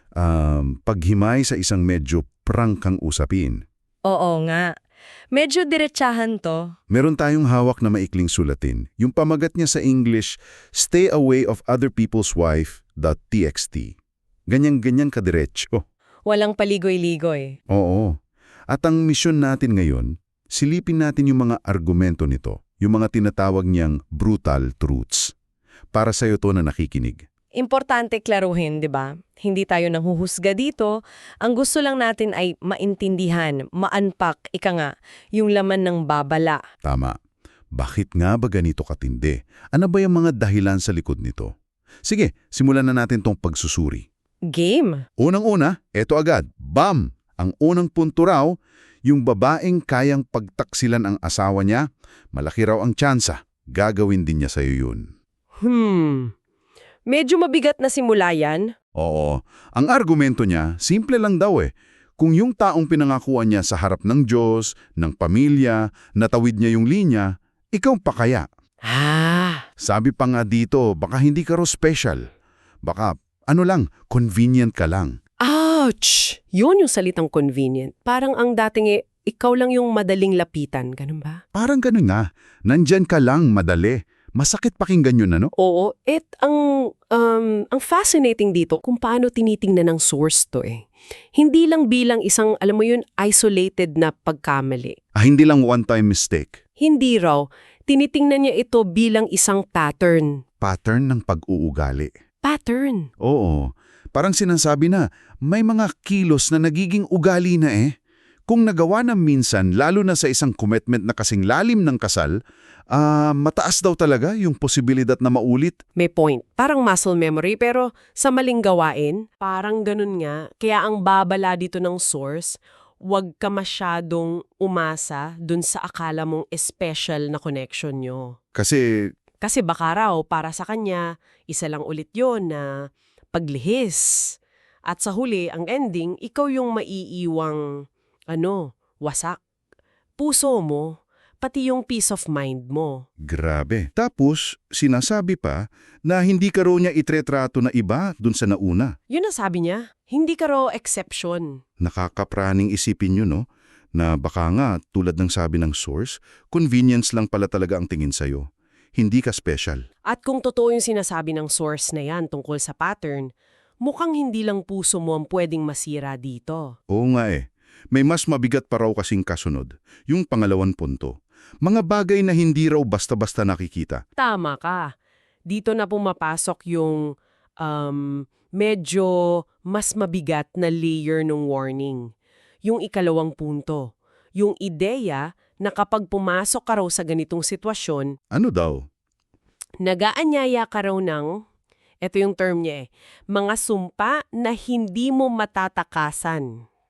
um, paghimay sa isang medyo prangkang usapin. Oo nga. Medyo diretsahan to. Meron tayong hawak na maikling sulatin. Yung pamagat niya sa English, Stay away of other people's wife.txt. Ganyan-ganyan kadiretso. Walang paligoy-ligoy. Oo. At ang misyon natin ngayon, silipin natin yung mga argumento nito, yung mga tinatawag niyang brutal truths. Para sa'yo to na nakikinig. Importante klaruhin, di ba? Hindi tayo nanghuhusga dito. Ang gusto lang natin ay maintindihan, ma-unpack, ika nga, yung laman ng babala. Tama. Bakit nga ba ganito katindi? Ano ba yung mga dahilan sa likod nito? Sige, simulan na natin tong pagsusuri. Game! Unang-una, eto agad, bam! Ang unang punto raw, yung babaeng kayang pagtaksilan ang asawa niya, malaki raw ang tsansa, gagawin din niya sa'yo yun. Hmm. Medyo mabigat na simula yan. Oo, ang argumento niya, simple lang daw eh. Kung yung taong pinangakuan niya sa harap ng Diyos, ng pamilya, natawid niya yung linya, ikaw pa kaya? Ah, Sabi pa nga dito, baka hindi ka raw special. Baka, ano lang, convenient ka lang. Ouch! Yun yung salitang convenient. Parang ang dating eh, ikaw lang yung madaling lapitan. Ganun ba? Parang ganun na. Nandyan ka lang, madali. Masakit pakinggan yun, ano? Oo. At ang, um, ang fascinating dito kung paano tinitingnan ng source to eh. Hindi lang bilang isang, alam mo yun, isolated na pagkamali. Ah, hindi lang one-time mistake. Hindi raw. Tinitingnan niya ito bilang isang pattern. Pattern ng pag-uugali. Pattern. Oo. Parang sinasabi na, may mga kilos na nagiging ugali na eh. Kung nagawa na minsan, lalo na sa isang commitment na kasing lalim ng kasal, ah mataas daw talaga yung posibilidad na maulit. May point. Parang muscle memory pero sa maling gawain, parang ganun nga. Kaya ang babala dito ng source, wag ka masyadong umasa dun sa akala mong special na connection nyo. Kasi, Kasi baka raw para sa kanya, isa lang ulit yon na paglihis. At sa huli, ang ending, ikaw yung maiiwang, ano, wasak. Puso mo, pati yung peace of mind mo. grabe. Tapos, sinasabi pa na hindi ka raw niya itretrato na iba dun sa nauna. Yun ang sabi niya, hindi ka raw exception. Nakakapraning isipin yun, no? Na baka nga, tulad ng sabi ng source, convenience lang pala talaga ang tingin sa'yo. Hindi ka special. At kung totoo yung sinasabi ng source na yan tungkol sa pattern, mukhang hindi lang puso mo ang pwedeng masira dito. Oo nga eh. May mas mabigat pa raw kasing kasunod. Yung pangalawan punto. Mga bagay na hindi raw basta-basta nakikita. Tama ka. Dito na pumapasok yung um, medyo mas mabigat na layer ng warning. Yung ikalawang punto. Yung ideya na kapag pumasok ka raw sa ganitong sitwasyon, Ano daw? nagaanyaya ka raw ng, ito yung term niya eh, mga sumpa na hindi mo matatakasan.